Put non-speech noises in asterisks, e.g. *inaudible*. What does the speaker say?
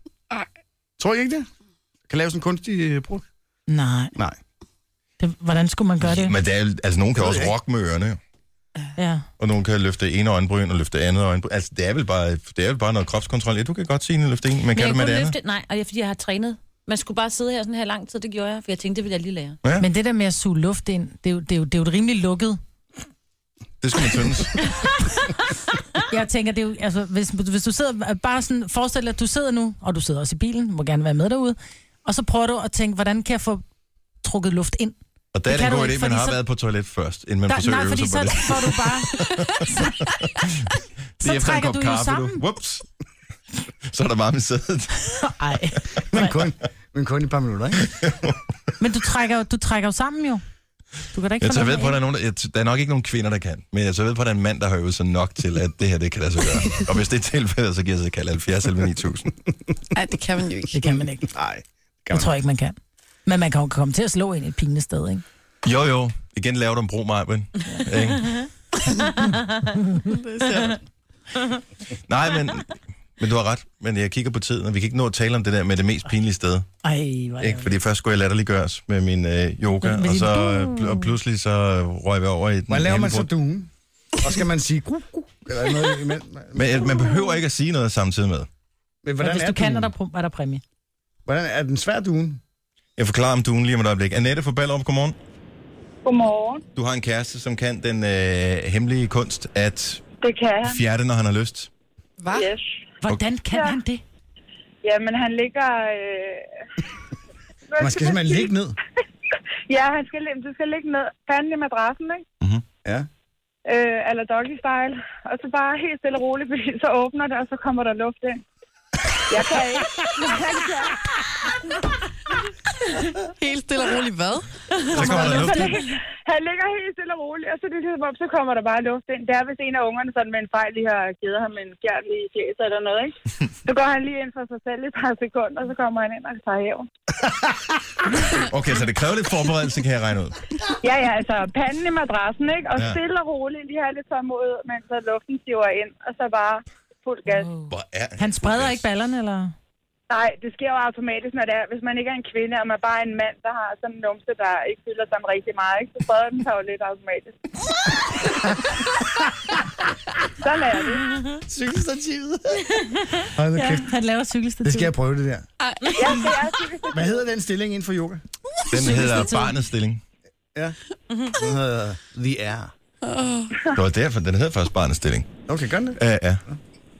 Tror I ikke det? Kan lave sådan en kunstig øh, brug? Nej. Nej. Det, hvordan skulle man gøre det? Men der er, jo- altså, nogen kan Det ved også jeg ikke. rock med ørerne, Ja. og nogen kan løfte ene øjenbryn og løfte andet øjenbryn. Altså, det er vel bare, det er vel bare noget kropskontrol. Ja, du kan godt sige, at løfte en, men, men kan jeg du med kunne det andet? løfte, nej, og det er fordi, jeg har trænet. Man skulle bare sidde her sådan her lang tid, det gjorde jeg, for jeg tænkte, det ville jeg lige lære. Ja, Men det der med at suge luft ind, det er jo, det er jo, det er jo et rimelig lukket. det skal man tyndes. Jeg tænker, det er jo, altså, hvis, hvis du sidder bare sådan, forestil dig, at du sidder nu, og du sidder også i bilen, må gerne være med derude, og så prøver du at tænke, hvordan kan jeg få trukket luft ind? Og der er Det det en kan du god idé, ikke, man fordi har så- været på toilet først, inden man Der, forsøger at nej, øve fordi sig så på får det. du *laughs* bare... så, så trækker du jo sammen. Whoops. *laughs* Så er der varme i sædet. Ej. Men kun, men kun i et par minutter, ikke? Men du trækker, jo- du trækker jo sammen jo. Du kan da ikke Jeg få tager noget ved på, at ind. der er, nogen, der, jeg t- der er nok ikke nogen kvinder, der kan. Men jeg tager ved på, at der er en mand, der har øvet sig nok til, at det her, det kan lade sig gøre. Og hvis det er tilfældet, så giver jeg sig kald 70 eller 9000. Nej, det kan man jo ikke. *laughs* Det kan man ikke. Nej. Det tror jeg ikke, man kan. Men man kan jo komme til at slå ind et pinligt sted, ikke? Jo, jo. Igen laver du en bro, Marvin. Nej, men, men du har ret. Men jeg kigger på tiden, og vi kan ikke nå at tale om det der med det mest pinlige sted. Ej, hvor er Ikke? det... Fordi først skulle jeg latterliggøres med min øh, yoga, Med og din så øh, pl- og pludselig så øh, røg vi over i den Hvordan laver man så helvede- duen? Og skal man sige gu, gu, eller noget imellem? Men øh, man behøver ikke at sige noget samtidig med. Men Men hvordan hvis er du kan, er duen? der, pr- er der præmie. Hvordan er den svær duen? Jeg forklarer om duen lige om et øjeblik. Annette fra Ballerup, godmorgen. Godmorgen. Du har en kæreste, som kan den øh, hemmelige kunst at Det kan han. fjerte, når han har lyst. Hvad? Yes. Hvordan kan han det? Jamen, han ligger... Øh... Hvad Man skal simpelthen sige? ligge ned. Ja, han skal, lig- du skal ligge ned. Fanden i madrassen, ikke? Ja. Øh, eller doggy style. Og så bare helt stille og roligt, fordi så åbner det, og så kommer der luft ind. Jeg kan ikke. Men han kan. Helt stille og roligt, hvad? Så kommer der luft ind. Han ligger helt stille og roligt, og så er det ligesom om, så kommer der bare luft ind. Det er, hvis en af ungerne sådan med en fejl lige har givet ham en fjern lige i fjeset eller noget, ikke? Så går han lige ind for sig selv i et par sekunder, og så kommer han ind og tager hævn. Okay, så det kræver lidt forberedelse, kan jeg regne ud. Ja, ja, altså panden i madrassen, ikke? Og Ja. ja. stille og roligt lige have lidt tålmodighed, mens så luften siver ind, og så bare fuld gas. Oh. Hvor er Han spreder ikke ballerne, eller? Nej, det sker jo automatisk, når det er, hvis man ikke er en kvinde, og man bare er en mand, der har sådan en numse, der ikke fylder sig med rigtig meget, ikke? Så spreder den sig jo lidt *laughs* automatisk. sådan er det. Cykelstativet. Hold da kæft. Han laver cykelstativ. Det skal jeg prøve, det der. Ja, det er typisk. Hvad hedder den stilling inden for yoga? Den hedder barnets stilling. Ja. Den hedder The Air. Det var derfor, den hedder først barnets stilling. Okay, gør den det? Ja, ja.